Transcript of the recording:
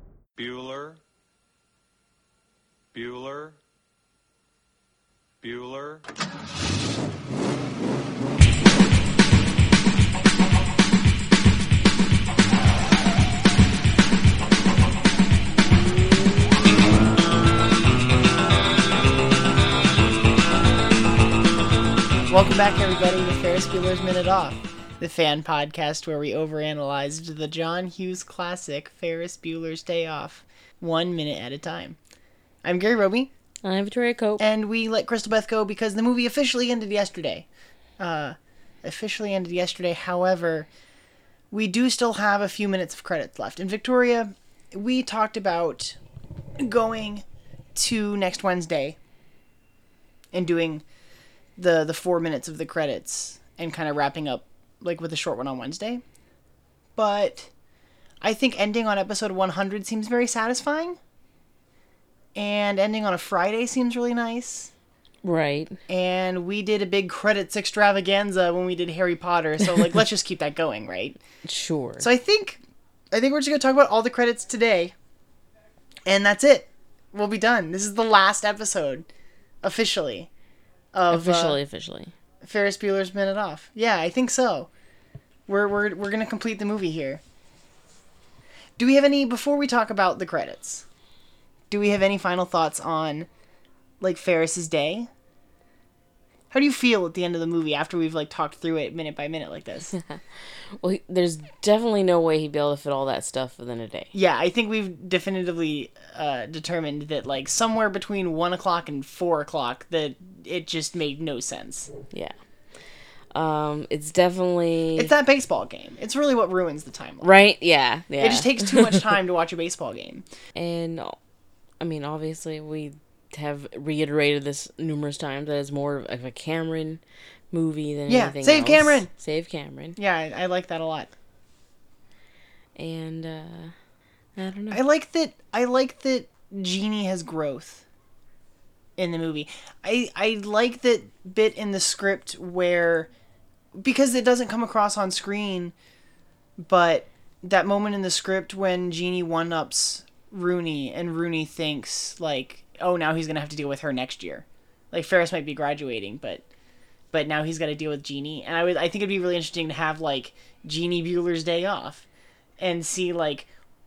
Bueller. Bueller. Bueller. Welcome back, everybody, to Ferris Bueller's Minute Off, the fan podcast where we overanalyzed the John Hughes classic Ferris Bueller's Day Off, one minute at a time. I'm Gary Roby, I'm Victoria Cope. and we let Crystal Beth go because the movie officially ended yesterday. Uh, officially ended yesterday. However, we do still have a few minutes of credits left. And Victoria, we talked about going to next Wednesday and doing the the four minutes of the credits and kind of wrapping up like with a short one on Wednesday. But I think ending on episode 100 seems very satisfying. And ending on a Friday seems really nice. Right. And we did a big credits extravaganza when we did Harry Potter, so like let's just keep that going, right? Sure. So I think I think we're just gonna talk about all the credits today. And that's it. We'll be done. This is the last episode officially of uh, officially, officially. Ferris Bueller's Minute Off. Yeah, I think so. We're we're we're gonna complete the movie here. Do we have any before we talk about the credits? Do we have any final thoughts on like Ferris's day? How do you feel at the end of the movie after we've like talked through it minute by minute like this? Well, he, there's definitely no way he'd be able to fit all that stuff within a day. yeah, I think we've definitively uh, determined that like somewhere between one o'clock and four o'clock that it just made no sense. Yeah. Um, it's definitely It's that baseball game. It's really what ruins the timeline. right. Yeah. Yeah. It just takes too much time to watch a baseball game. and I mean, obviously, we have reiterated this numerous times that it's more of a Cameron movie than Yeah, anything. save else. Cameron! Save Cameron. Yeah, I, I like that a lot. And uh, I don't know. I like that. I like that Genie has growth in the movie. I I like that bit in the script where because it doesn't come across on screen, but that moment in the script when Genie one ups Rooney and Rooney thinks like, oh, now he's gonna have to deal with her next year. Like Ferris might be graduating, but but now he's got to deal with Genie. And I would I think it'd be really interesting to have like Genie Bueller's day off and see like